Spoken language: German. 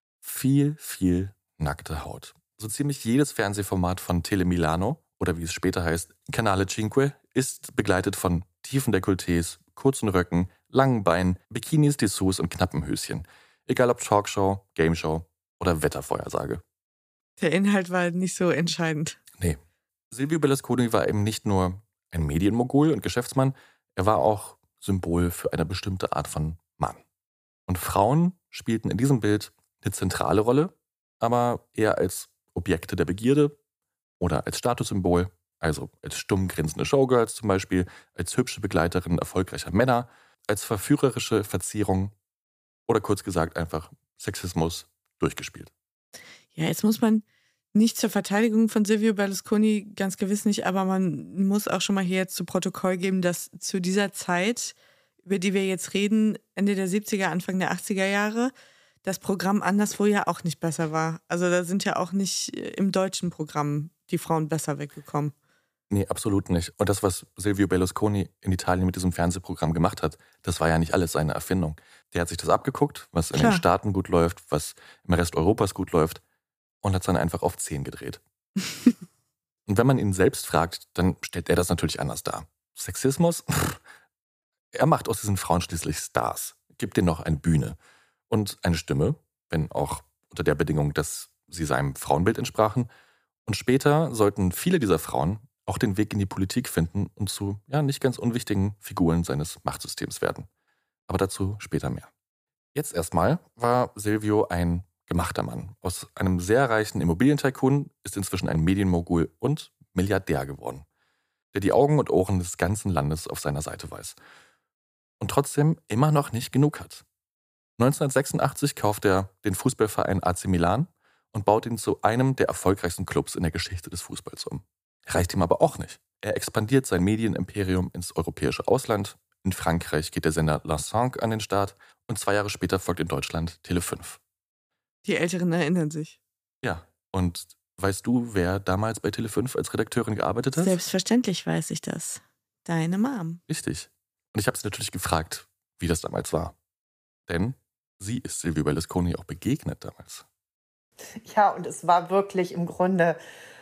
Viel, viel nackte Haut. So ziemlich jedes Fernsehformat von Tele Milano oder wie es später heißt, Canale Cinque, ist begleitet von tiefen Dekolletés, kurzen Röcken, langen Beinen, Bikinis, Dessous und knappen Höschen. Egal ob Talkshow, Gameshow oder Wettervorhersage. Der Inhalt war nicht so entscheidend. Nee. Silvio Berlusconi war eben nicht nur ein Medienmogul und Geschäftsmann, er war auch Symbol für eine bestimmte Art von Mann. Und Frauen spielten in diesem Bild eine zentrale Rolle, aber eher als Objekte der Begierde oder als Statussymbol, also als stumm grinsende Showgirls zum Beispiel, als hübsche Begleiterin erfolgreicher Männer, als verführerische Verzierung oder kurz gesagt einfach Sexismus durchgespielt. Ja, jetzt muss man nicht zur Verteidigung von Silvio Berlusconi, ganz gewiss nicht, aber man muss auch schon mal hier jetzt zu Protokoll geben, dass zu dieser Zeit, über die wir jetzt reden, Ende der 70er, Anfang der 80er Jahre, das Programm anderswo ja auch nicht besser war. Also da sind ja auch nicht äh, im deutschen Programm die Frauen besser weggekommen. Nee, absolut nicht. Und das, was Silvio Berlusconi in Italien mit diesem Fernsehprogramm gemacht hat, das war ja nicht alles seine Erfindung. Der hat sich das abgeguckt, was in Klar. den Staaten gut läuft, was im Rest Europas gut läuft und hat es dann einfach auf 10 gedreht. und wenn man ihn selbst fragt, dann stellt er das natürlich anders dar. Sexismus? er macht aus diesen Frauen schließlich Stars, gibt denen noch eine Bühne und eine Stimme, wenn auch unter der Bedingung, dass sie seinem Frauenbild entsprachen. Und später sollten viele dieser Frauen auch den Weg in die Politik finden und zu ja, nicht ganz unwichtigen Figuren seines Machtsystems werden. Aber dazu später mehr. Jetzt erstmal war Silvio ein gemachter Mann. Aus einem sehr reichen Immobilientycoon ist inzwischen ein Medienmogul und Milliardär geworden, der die Augen und Ohren des ganzen Landes auf seiner Seite weiß. Und trotzdem immer noch nicht genug hat. 1986 kauft er den Fußballverein AC Milan und baut ihn zu einem der erfolgreichsten Clubs in der Geschichte des Fußballs um. Reicht ihm aber auch nicht. Er expandiert sein Medienimperium ins europäische Ausland. In Frankreich geht der Sender La 5 an den Start und zwei Jahre später folgt in Deutschland Tele 5. Die Älteren erinnern sich. Ja, und weißt du, wer damals bei Tele 5 als Redakteurin gearbeitet hat? Selbstverständlich weiß ich das. Deine Mom. Richtig. Und ich habe sie natürlich gefragt, wie das damals war. Denn sie ist Silvio Berlusconi auch begegnet damals. Ja, und es war wirklich im Grunde